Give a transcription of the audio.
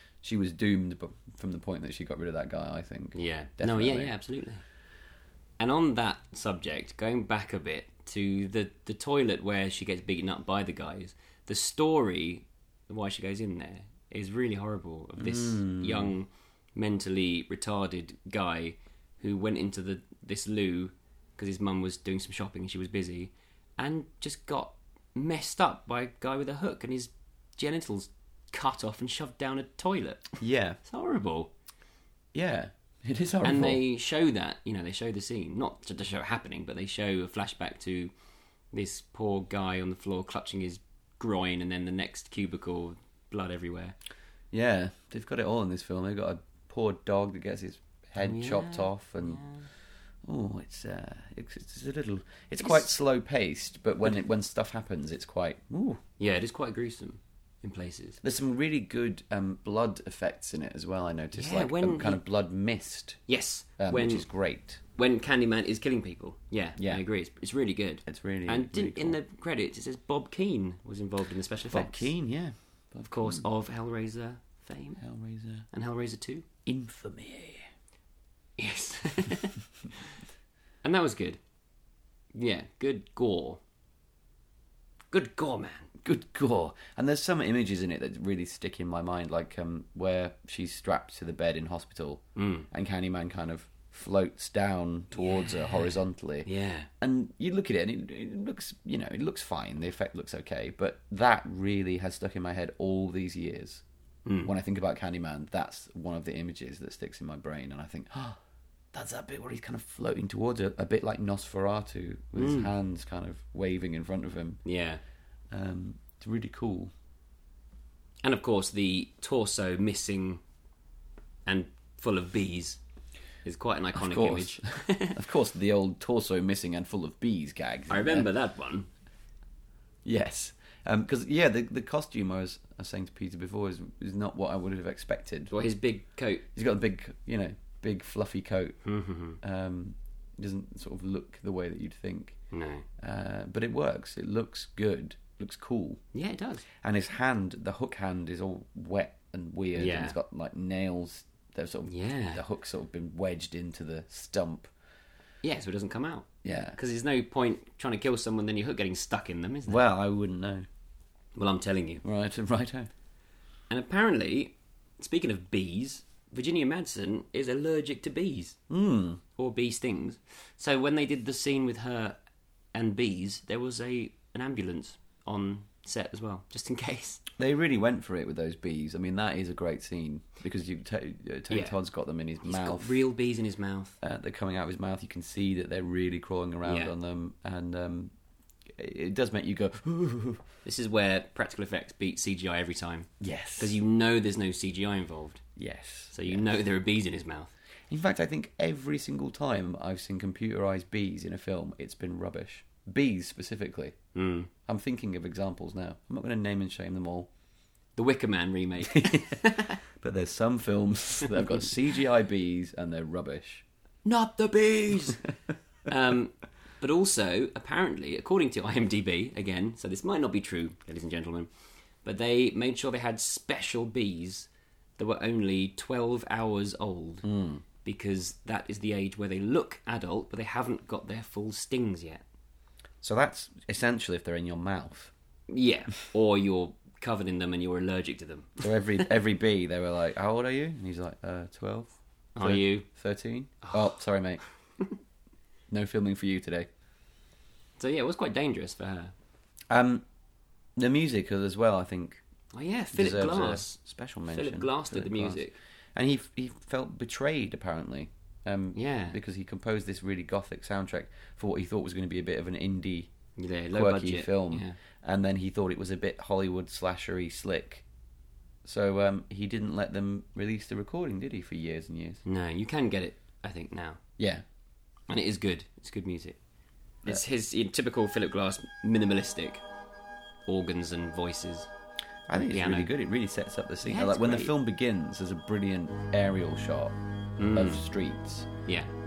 she was doomed b- from the point that she got rid of that guy, I think. Yeah. Definitely. No, yeah, yeah, absolutely. And on that subject, going back a bit to the the toilet where she gets beaten up by the guys, the story why she goes in there is really horrible of this young mentally retarded guy who went into the this loo because his mum was doing some shopping and she was busy and just got messed up by a guy with a hook and his genitals cut off and shoved down a toilet. Yeah. It's horrible. Yeah. It is horrible. and they show that you know they show the scene not to to show it happening but they show a flashback to this poor guy on the floor clutching his groin and then the next cubicle blood everywhere Yeah, they've got it all in this film. They've got a poor dog that gets his head chopped off, and oh, it's uh, it's, it's a little, it's, quite slow paced. But when it when stuff happens, it's quite. Ooh. yeah it is quite gruesome in places There's some really good um, blood effects in it as well. I noticed, Yeah, like when um, kind he- of blood mist, yes um, when which is great. when Candyman is killing people yeah Yeah. I agree it's, it's really good It's really- and really didn't- in the credits it says Bob Keane was involved in the special Bob effects Keane, yeah, of course of Hellraiser fame Hellraiser, and Hellraiser 2 infamy. Yes. and that was good. Yeah, good gore. Good gore, man. good gore. And there's some images in it that really stick in my mind, like um, where she's strapped to the bed in hospital, and Candyman kind of floats down towards her horizontally. Yeah. And you look at it, and it, it looks, you know, it looks fine. The effect looks okay, but that really has stuck in my head all these years. Hmm. When I think about Candyman, that's one of the images that sticks in my brain, and I think, oh, that's that bit where he's kind of floating towards her, a bit like Nosferatu, with his Hmm. hands kind of waving in front of him. Yeah. Um, it's really cool. And of course, the torso missing and full of bees is quite an iconic Of course. image. of course, the old torso missing and full of bees gag. I remember that one. Yes. Because, yeah, the, the costume, I was, I was saying to Peter before, is, is not what I would have expected. Well, his big coat. He's got a big, you know, big fluffy coat. Mm-hmm. um, doesn't sort of look the way that you'd think. No. Uh, but it works. It looks good. Looks cool. Yeah, it does. And his hand, the hook hand, is all wet and weird. Yeah. And it's got, like, nails. They're sort of, Yeah. The hook's sort of been wedged into the stump. Yeah, so it doesn't come out. Yeah. Because there's no point trying to kill someone, then your hook getting stuck in them, is there? Well, I wouldn't know. Well, I'm telling you. Right, right. And apparently, speaking of bees, Virginia Madsen is allergic to bees mm. Hmm. or bee stings. So when they did the scene with her and bees, there was a an ambulance on set as well, just in case. They really went for it with those bees. I mean, that is a great scene because you Tony uh, Tony Yeah. Todd's got them in his He's mouth. got real bees in his mouth. uh, they're coming out of his mouth. You can see that they're really crawling around Yeah. on them, and um, it, it does make you go, This is where practical effects beat CGI every time yes, because you know there's no CGI involved, yes. so you know there are bees in his mouth. In fact, I think every single time I've seen computerized bees in a film, it's been rubbish. Bees specifically. Mm. I'm thinking of examples now. I'm not going to name and shame them all, The Wicker Man remake. but there's some films that have got CGI bees and they're rubbish. not the bees. um, but also, apparently, according to IMDb, again, so this might not be true, ladies and gentlemen, but they made sure they had special bees that were only 12 hours old Hmm. because that is the age where they look adult, but they haven't got their full stings yet. So that's essentially if they're in your mouth. Yeah, or you're covered in them and you're allergic to them. So every every bee, they were like, "How old are you?" And he's like, uh, 12. Are you? 13? Ah. Oh, sorry, mate. No filming for you today. So, yeah, it was quite dangerous for her. Um, the music as well, I think, Oh, yeah, Philip deserves a Glass. special mention. Glass did the music. and he he felt betrayed apparently. Um, Yeah. because he composed this really gothic soundtrack for what he thought was going to be a bit of an indie Yeah, low quirky budget. film, Yeah. and then he thought it was a bit Hollywood slashery slick. So um, he didn't let them release the recording, did he? For years and years. No, you can get it, I think, now. Yeah, and it is good. It's good music. It's his you know, typical Philip Glass minimalistic organs and voices. I think it's Piano. really good. It really sets up the scene. Yeah, like it's when the great. film begins, there's a brilliant aerial shot Mm. of streets, Yeah,